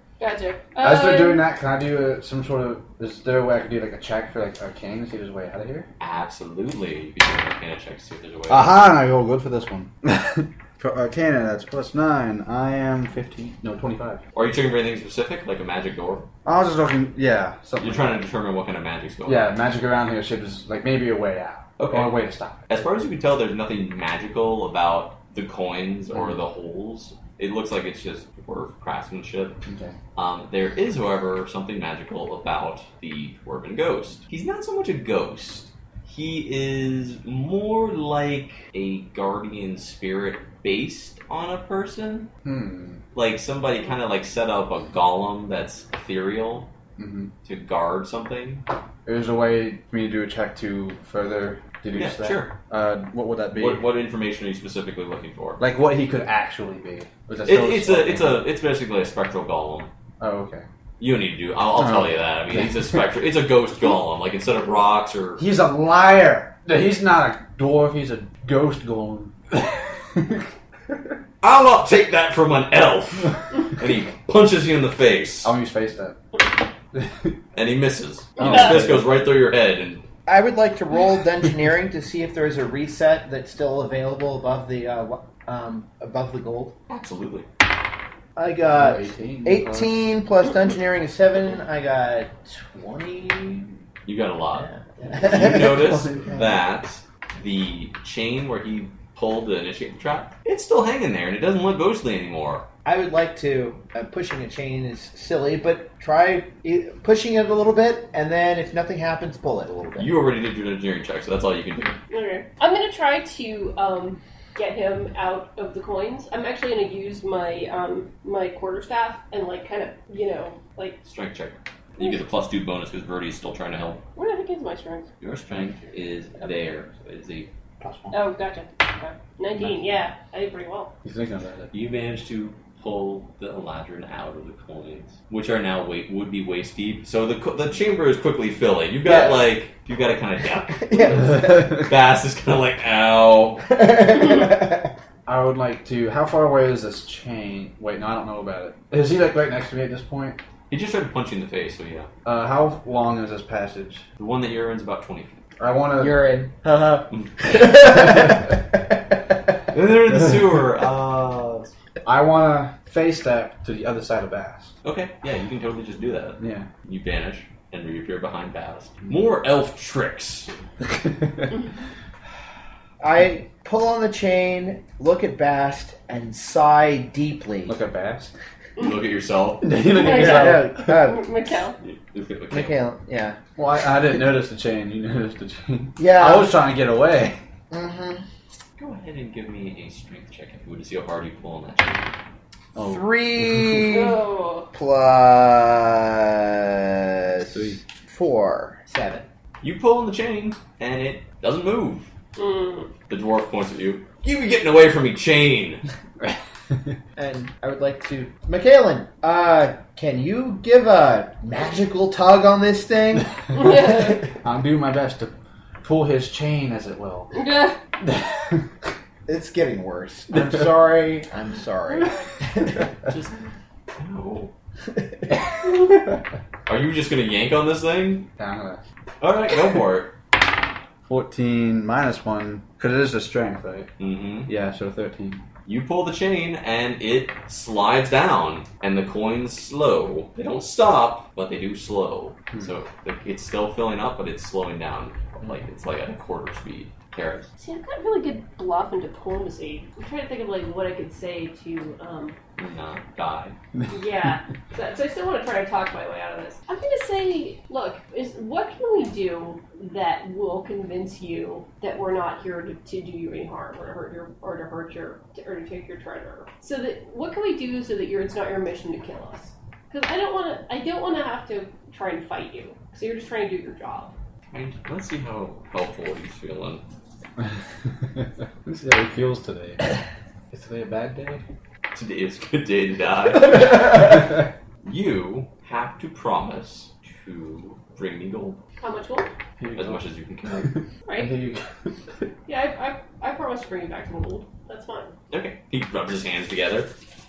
Gotcha. As they're Um, doing that, can I do a, some sort of? Is there a way I could do like a check for like arcane to see if there's a way out of here? Absolutely. You can arcana check to see if there's a way. Aha! And I go good for this one. for arcana, that's plus nine. I am fifteen. No, twenty-five. Are you checking for anything specific, like a magic door? I was just looking. Yeah, something. You're trying to determine what kind of magic's going on. Yeah, magic around here shapes like maybe a way out Okay. or a way to stop. As far as you can tell, there's nothing magical about the coins Mm-hmm. or the holes. It looks like it's just dwarf craftsmanship. it. Okay. Um, there is, however, something magical about the dwarven ghost. He's not so much a ghost. He is more like a guardian spirit based on a person. Hmm. Like somebody kind of like set up a golem that's ethereal Mm-hmm. to guard something. There's a way for me to do a check to further deduce Yeah, that. sure. Uh, what would that be? What, what information are you specifically looking for? like what he could actually be. Was that It, still it's a, it's a, it's basically a spectral golem. Oh, okay. You don't need to do. I'll, I'll tell you that. I mean, he's a spectral. It's a ghost golem. Like instead of rocks or He's a liar. He's not a dwarf. He's a ghost golem. I'll not take that from an elf. and he punches you in the face, I'll use face that. and he misses. Um, Oh. His fist goes right through your head, and I would like to roll Dungeoneering to see if there's a reset that's still available above the uh, wa- um, above the gold. absolutely. I got 18. 18 plus Dungeoneering is 7. I got 20. You got a lot. Yeah. You notice Yeah. that the chain where he pulled to initiate the trap, it's still hanging there, and it doesn't look ghostly anymore. I would like to. Uh, pushing a chain is silly, but try i- pushing it a little bit, and then if nothing happens, pull it a little bit. You already did your engineering check, so that's all you can do. Okay. I'm gonna try to um, get him out of the coins. I'm actually gonna use my um, my quarterstaff and like kind of you know like Strength check. You get the plus two bonus because Verdi's still trying to help. where the heck is my strength? Your strength is there. So it's a Plus one. Oh, gotcha. Okay. Nineteen. Yeah, I did pretty well. He's thinking about it. You managed to pull the Eladrin out of the coins, which are now wa would be waist deep. So the co- the chamber is quickly filling. You've got Yes. like you've got to kind of duck. Yes. Bass is kind of like ow. I would like to. How far away is this chain? Wait, no, I don't know about it. Is he like right next to me at this point? He just tried to punch you in the face. So yeah, Uh, how long is this passage? the one that you're in is about twenty feet. I want to. You're in. Haha. And they're in the sewer. Uh, I want to face step to the other side of Bass. okay, yeah, you can totally just do that. Yeah. You vanish and reappear behind Bass. More elf tricks. I pull on the chain, look at Bast, and sigh deeply. Look at Bass. You look at yourself. You look Yeah, at yeah, yourself. Yeah, no, uh, Mikkel. You look at- okay. Mikhail, yeah. Well, I, I didn't notice the chain. You noticed the chain. Yeah. I was trying to get away. mhm. Go ahead and give me a strength check if you would to see how hard you pull on that. chain. Oh. Three Oh. plus Three. four. Seven. You pull on the chain, and it doesn't move. Mm. The dwarf points at you. You be getting away from me, chain! And I would like to. Michaelin, uh, can you give a magical tug on this thing? I'm doing my best to pull his chain, as it will. Yeah. it's getting worse. I'm sorry. I'm sorry. Just. No. Are you just gonna yank on this thing? Down to Alright, go for it. 14 minus 1, because it is a strength, right? Mm-hmm. Yeah, so 13. You pull the chain, and it slides down, and the coins slow. They don't stop, but they do slow. Hmm. So the- it's still filling up, but it's slowing down. Like, it's like at a quarter speed. Carrots. See, I've got really good bluff and diplomacy. I'm trying to think of like what I could say to um. You're not die. Yeah. so, so I still want to try to talk my way out of this. I'm gonna say, look, is what can we do that will convince you that we're not here to, to do you any harm or to hurt your or to hurt your to, or to take your treasure? So that what can we do so that you're, it's not your mission to kill us? Because I don't want to. I don't want to have to try and fight you. So you're just trying to do your job. And let's see how helpful he's feeling. Let's see how he feels today. Is today a bad Today is a good day to die. day? You have to promise to bring me gold How much will? as much as you can carry. Right? Yeah, I, I, I promise to bring you back some gold. That's fine. Okay. He rubs his hands together.